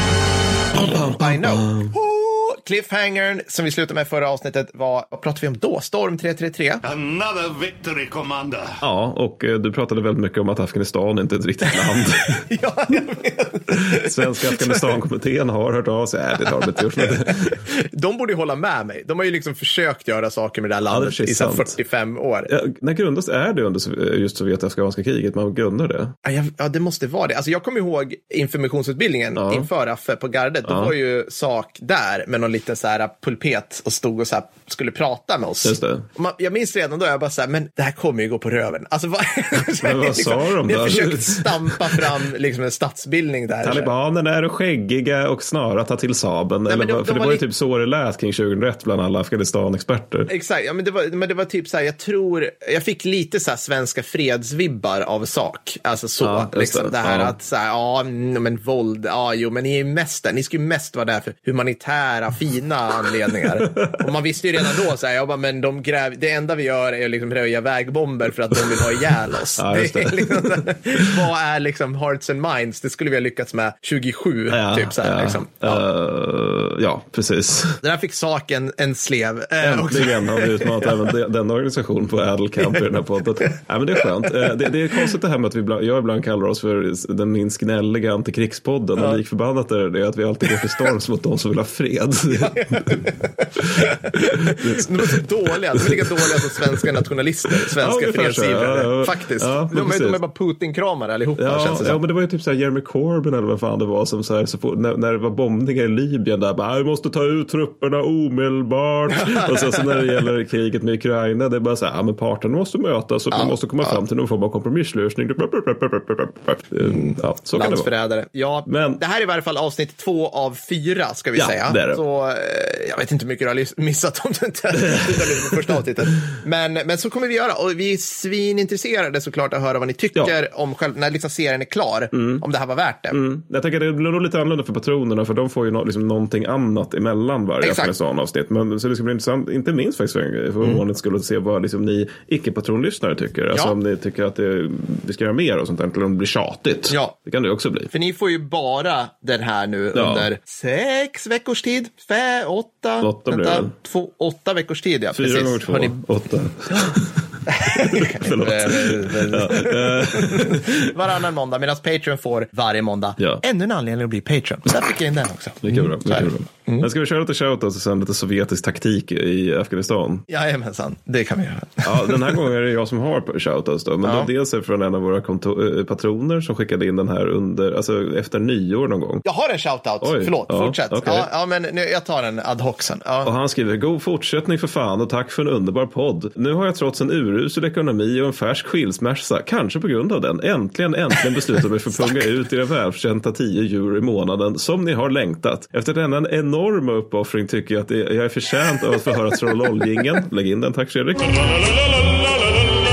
I know. Cliffhangern som vi slutade med förra avsnittet var, vad pratade vi om då? Storm 333. Another victory, Commander. Ja, och eh, du pratade väldigt mycket om att Afghanistan inte är ett riktigt land. ja, jag vet. Svenska Afghanistan-kommittén har hört av sig. Nej, det har de inte gjort. De borde ju hålla med mig. De har ju liksom försökt göra saker med det här landet det är i så här sant. 45 år. Ja, när grundas är det under just Sovjet-afghanska kriget? Man grundar det? Ja, ja, det måste vara det. Alltså, jag kommer ihåg inför missionsutbildningen Ja. inför Affe på gardet. Då Ja. var ju sak där med någon liten så här pulpet och stod och så här, skulle prata med oss. Just det. Man, jag minns redan då, jag bara så här, men det här kommer ju gå på röven. Alltså, vad, Men vad sa de Ni har försökt stampa fram liksom, en statsbildning där. Talibanerna är skäggiga och snara ta till sabeln. men Eller, de- vad- för de det var var ju typ så det lät kring 2001 bland alla Afghanistan-experter. Exakt, ja, men, det var, men det var typ så här, jag tror, jag fick lite så här svenska fredsvibbar av sak. Alltså så, Ja, liksom, det. det här Ja. att så här, ja, mm, men våld, ja, jo, men ni är ju mest där, ni ska ju mest vara där för humanitära, fina anledningar. och man visste ju redan då, så här, jag bara, men de gräv, det enda vi gör är att liksom röja vägbomber för att de vill ha ihjäl oss. Ja, just det. är det. liksom, så här, vad är liksom hearts and minds? Det skulle vi ha lyckats med 27, typ så här, ja, liksom. ja. Eh, ja, precis. Det där fick saken en slev. eh. Äntligen har vi utmanat även de- den organisationen på ädelkamp i den här podden. Nej, men det är skönt. Eh, Det, det är konstigt det här med att vi ibland, jag ibland kallar oss för den minst gnälliga antikrigspodden. Och lik förbannat är det att vi alltid går till storms mot de som vill ha fred. De är så dåliga. De är lika dåliga som svenska nationalister, Ja, svenska så. fredsivrare. Ja, ja. Faktiskt. Ja, de, är, de är bara Putin-kramare allihopa, Ja, känns det ja, men det var ju typ så här Jeremy Corbyn eller vad fan det var som så här, så när, när det var bombningar i Libyen där bara, vi måste ta ut trupperna omedelbart. och sen så när det gäller kriget med Ukraina, det är bara så här, ja men parterna måste mötas och man måste komma fram till någon form av kompromisslösning. Ja, så kan det vara. Ja, Men- det här är i varje fall avsnitt två av fyra, ska vi Ja, säga. det det. Så eh, jag vet inte hur mycket du har missat om du inte har tittat på första avsnittet. Men, men så kommer vi göra. Och vi är svinintresserade såklart att höra vad ni tycker Ja. om själv, när liksom serien är klar, om det här var värt det. Mm. Jag tänker att det blir nog lite annorlunda för patronerna för de får ju nå- liksom någonting annat emellan varje. Afghanistan-avsnitt. Men så det ska bli intressant, inte minst faktiskt för, ovanligt skulle att se vad liksom ni icke-patronlyssnare tycker. Alltså Ja. om ni tycker att det, vi ska göra mer och sånt där, eller om det blir tjatigt. Ja. Det kan det också bli. För ni får ju bara den här nu Ja. under sex veckors tid. Fä, åtta, Åtta det. två, åtta veckors tid. Ja, Fyra precis. gånger två, Har ni- åtta. Förlåt. Varannan måndag, medan Patreon får varje måndag. Ja. Ännu en anledning att bli Patreon. Så där fick jag in den också. Mycket bra. så är Det. bra. Men ska vi köra lite shoutouts och sen lite sovjetisk taktik i Afghanistan? Jajamensan, det kan vi göra. Ja, den här gången är det jag som har shoutouts då. Men Ja. det dels är från en av våra eh, patroner som skickade in den här under, alltså efter nyår någon gång. Jag har en shoutout. Oj, Förlåt, ja, fortsätt. okej. Ja, ja, men nu, jag tar den ad hoc sen. Och Ja. han skriver, god fortsättning för fan och tack för en underbar podd. Nu har jag trots en urusel ekonomi och en färsk skilsmässa, kanske på grund av den, äntligen, äntligen beslutat mig för att punga ut era välförtjänta 10 euro i månaden som ni har längtat. Efter denna enorma uppoffring tycker jag att jag är förtjänt av att få höra Trollolljingeln. Lägg in den, tack Fredrik.